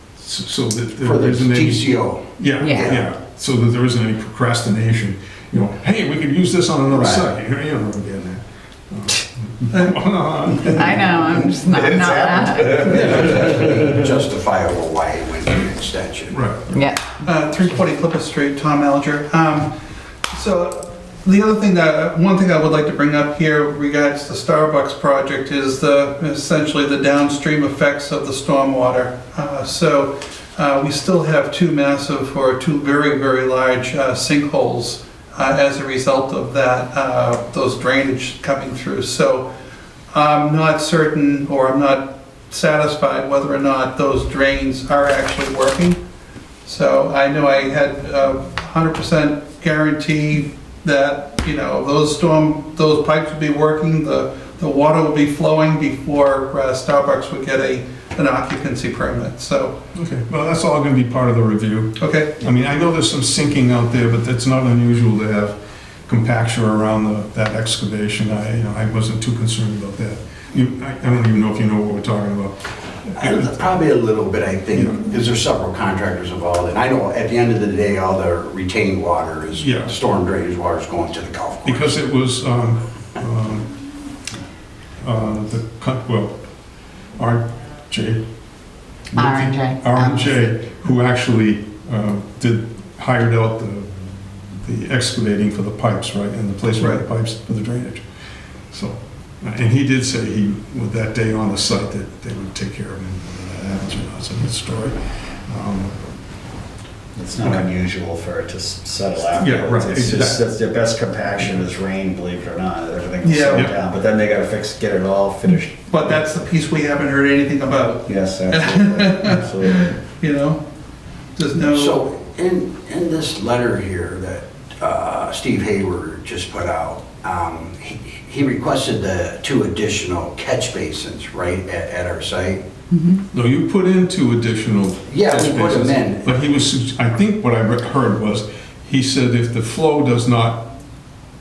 so so that For there the isn't any. TCO, Yeah, Yeah. yeah, so that there isn't any procrastination, you know, hey, we could use this on another Right. site, you know, you don't get that. Uh, I know, I'm just not, not that. justifiable why it went to an extension. Right, Yeah. Uh, 340 Clipper Street, Tom Alger. Um, So the other thing that, one thing I would like to bring up here regards the Starbucks project is the, essentially the downstream effects of the stormwater. Uh, So uh, we still have two massive, or two very, very large uh, sinkholes uh, as a result of that, uh, those drainage coming through. So I'm not certain, or I'm not satisfied whether or not those drains are actually working. So I know I had a hundred percent guarantee that, you know, those storm, those pipes would be working, the, the water would be flowing before uh, Starbucks would get a, an occupancy permit, so, okay, well, that's all gonna be part of the review. okay. I mean, I know there's some sinking out there, but that's not unusual to have compaction around the, that excavation, I, you know, I wasn't too concerned about that. You, I, I don't even know if you know what we're talking about. Uh, Probably a little bit, I think, because there's several contractors involved, and I know at the end of the day, all the retained water is, Yeah. storm drainage water is going to the golf course. Because it was, um, um, uh, the, co- well, RJ. R&J. RJ, who actually, um, did, hired out the, the excavating for the pipes, right? And the placement of the pipes for the drainage. So, and he did say he, with that day on the site, that they would take care of him, whether that happens or not, it's a good story. Um, It's not Okay. unusual for it to s- settle out. Yeah, right, It's just, exactly. that's their best compaction is rain, believe it or not, everything's Yeah. settled Yeah. down, but then they gotta fix, get it all finished. But that's the piece we haven't heard anything about, Yes, absolutely, absolutely. you know? There's no, So in, in this letter here that uh, Steve Hayward just put out, um, he he requested the two additional catch basins, right, at at our site? No, you put in two additional. Yeah, we catch put 'em basins, in. But he was, sug- I think what I re- heard was, he said if the flow does not,